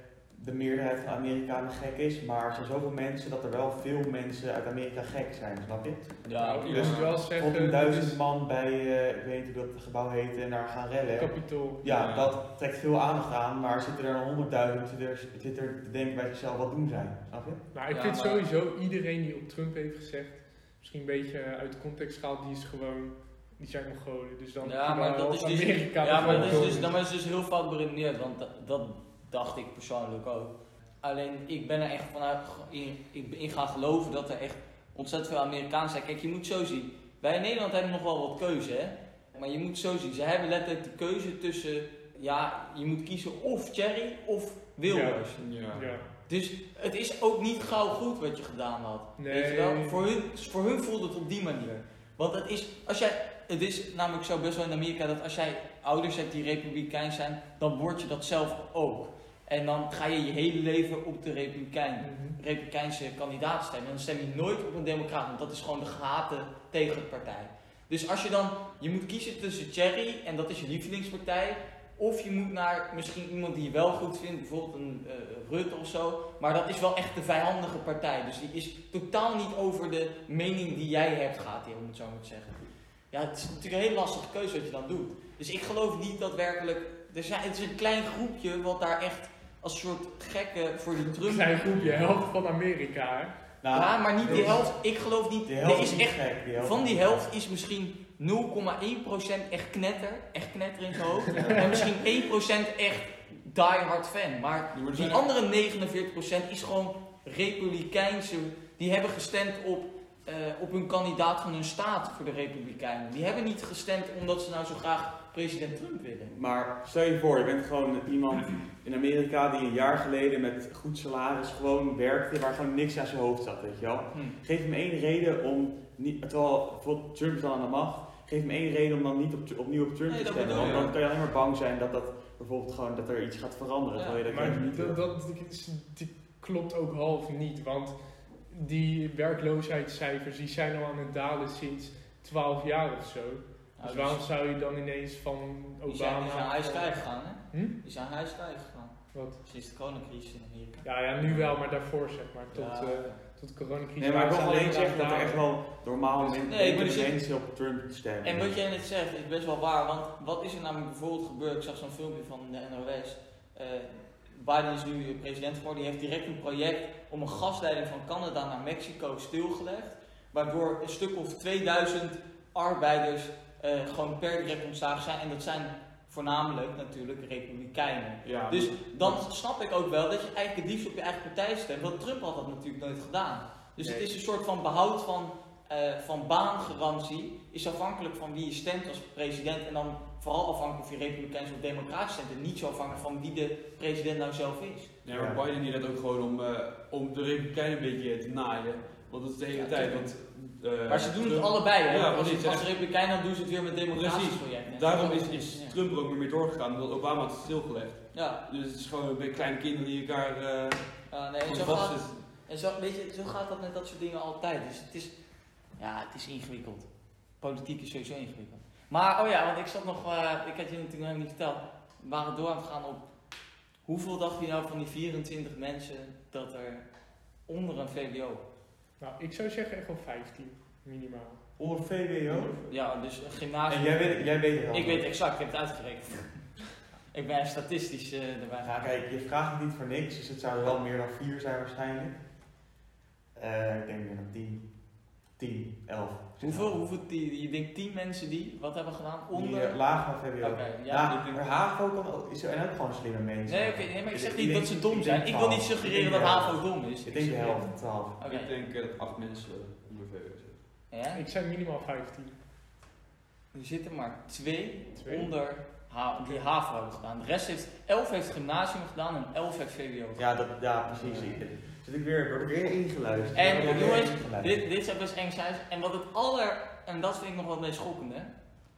de meerderheid van Amerikanen gek is, maar er zijn zoveel mensen dat er wel veel mensen uit Amerika gek zijn, snap je? Ja, ik oké. Nou, moet wel zeggen, Rond Dus eh, dit een duizend is man bij, eh, ik weet niet hoe dat gebouw heet, en daar gaan het rellen. kapitool. Ja, Ja. dat trekt veel aandacht aan, maar zitten er dan honderdduizend, zit er, zit er te denken bij zichzelf, wat doen zij? Snap je? Maar Nou, ik Ja, vind maar- sowieso iedereen die op Trump heeft gezegd, misschien een beetje eh, uit context gehaald, die is gewoon, die zijn Mongolen. Dus dan Ja, kunnen maar we dat wel is dus, Amerika ja, maar dat is gewoon dus, doen. dan is dus heel fout beredeneerd, want da- dat dacht ik persoonlijk ook. Alleen ik ben er echt vanuit ge- in, ik ben in gaan geloven dat er echt ontzettend veel Amerikanen zijn. Kijk, je moet zo zien. Wij in Nederland hebben nog wel wat keuze, hè? Maar je moet zo zien. Ze hebben letterlijk de keuze tussen, ja, je moet kiezen of Cherry of Wilders. Ja. Ja. Dus het is ook niet gauw goed wat je gedaan had. Weet je wel? Nee. Voor hun, voor hun voelt het op die manier. Want het is, als jij, het is namelijk zo best wel in Amerika dat als jij ouders hebt die republikein zijn, dan word je dat zelf ook. En dan ga je je hele leven op de republikein, Mhm. republikeinse kandidaat stemmen. En dan stem je nooit op een democraat, want dat is gewoon de gehate tegenpartij. Dus als je dan, je moet kiezen tussen Cherry, en dat is je lievelingspartij, of je moet naar misschien iemand die je wel goed vindt, bijvoorbeeld een eh, Rutte of zo. Maar dat is wel echt de vijandige partij. Dus die is totaal niet over de mening die jij hebt gaat, die, om het zo maar te zeggen. Ja, het is natuurlijk een heel lastige keuze wat je dan doet. Dus ik geloof niet dat werkelijk. Er zijn, het is een klein groepje wat daar echt als soort gekken voor die Het Trump. zijn groepje, helft van Amerika. hè. Nou, Ja, maar niet die dus helft. Ik geloof niet. De helft er is is niet echt gek. van die helft is misschien 0,1% echt knetter, echt knetter in zijn hoofd. en misschien 1% echt diehard fan. Maar Die worden die zijn- andere 49% is gewoon republikeinse. Die hebben gestemd op, eh, op hun kandidaat van hun staat voor de republikeinen. Die hebben niet gestemd omdat ze nou zo graag president Trump willen. Maar stel je voor, je bent gewoon iemand in Amerika die een jaar geleden met goed salaris gewoon werkte, waar gewoon niks aan zijn hoofd zat, weet je wel. Hm. Geef hem één reden om niet, terwijl bijvoorbeeld Trump is dan aan de macht, geef hem één reden om dan niet op, opnieuw op Trump Nee, te dat stemmen. bedoel Want ik. dan kan je alleen maar bang zijn dat dat bijvoorbeeld gewoon dat er iets gaat veranderen. Ja, terwijl je dat juist Maar niet wil. dat, dat, die klopt ook half niet, want die werkloosheidscijfers die zijn al aan het dalen sinds 12 jaar of zo. Dus Nou, waarom zou je dan ineens van die zijn, die zijn Obama... huistuig gegaan, hè? Hm? Die zijn huistuig gegaan. Wat? Sinds de coronacrisis in Amerika. Ja, ja, nu wel, maar daarvoor zeg maar, tot, Ja. eh tot de coronacrisis. Nee, maar ik wil waren ze alleen aan het zeggen dat er dalen. echt wel normaal Nee, men- ik denkende moet zeggen- mensen op Trump stemmen. En wat jij net zegt is best wel waar, want wat is er namelijk bijvoorbeeld gebeurd? Ik zag zo'n filmpje van de NOS. Eh, Biden is nu president geworden, die heeft direct een project om een gasleiding van Canada naar Mexico stilgelegd. Waardoor een stuk of 2000 arbeiders eh, gewoon per direct ontslagen zijn. En dat zijn voornamelijk natuurlijk republikeinen. Ja, Dus dan snap ik ook wel dat je eigenlijk het liefst op je eigen partij stemt. Want Trump had dat natuurlijk nooit gedaan. Dus het Nee. is een soort van behoud van, eh, van baangarantie. Is afhankelijk van wie je stemt als president. En dan vooral afhankelijk of je republikeins of democratisch stemt. En niet zo afhankelijk van wie de president nou zelf is. nee, maar Biden die redt ook gewoon om, eh, om de Republikeinen een beetje te naaien. Want dat is de hele Ja, tijd. tuurlijk. Want, eh, maar ze doen het Trump- allebei. Hè? Ja, als precies, als hè. republikein dan doen ze het weer met democratisch Precies. project. hè. Daarom is, is Ja. Trump er ook niet meer doorgegaan, omdat Obama het stilgelegd. Ja, Dus het is gewoon een beetje kleine kinderen die elkaar eh ja, nee, en gewoon zo gaat, vastzitten. en zo, weet je, zo gaat dat met dat soort dingen altijd. Dus het is, ja, het is ingewikkeld. Politiek is sowieso ingewikkeld. Maar, oh ja, want ik zat nog, eh, ik had je natuurlijk nog niet verteld. We waren door aan het gaan op hoeveel dacht je nou van die 24 mensen dat er onder een VWO? Nou, ik zou zeggen echt wel 15, minimaal. Onder VWO. Ja, dus een En gymnasium. jij weet, jij weet het al. ik weet exact, ik heb het uitgerekend. ik ben statistisch eh, erbij Ja, gaan. kijk, je vraagt het niet voor niks, dus het zou wel meer dan vier zijn waarschijnlijk. Eh, ik denk meer dan tien. 10, 11. Hoeveel, hoeveel die, je denkt 10 mensen die wat hebben gedaan Onder? onder. eh, laag naar VWO. Oké, ja, ik denk- maar HAVO kan ook, is er ook gewoon slimme mensen. Nee, oké, nee, maar ik Ik- zeg ik niet denk- dat ze dom ik zijn. denk Ik wil niet twaalf. suggereren Ik dat denk eh, HAVO dom is. Ik denk de suggereer- helft, 12. Oké. Ik denk eh, dat acht mensen onder VWO zitten. Ja? Ik zei minimaal 15. Er zitten maar twee, Twee? onder ha die HAVO hebben gedaan. De rest heeft, 11 heeft gymnasium gedaan en 11 heeft VWO gedaan. Ja, dat, ja precies. Ik- Zit ik weer, word ik weer ingeluisterd. En, Word ik weer jongens, ingeluisterd. Dit, dit zou best eng zijn. En wat het aller, en dat vind ik nog wel het meest schokkende.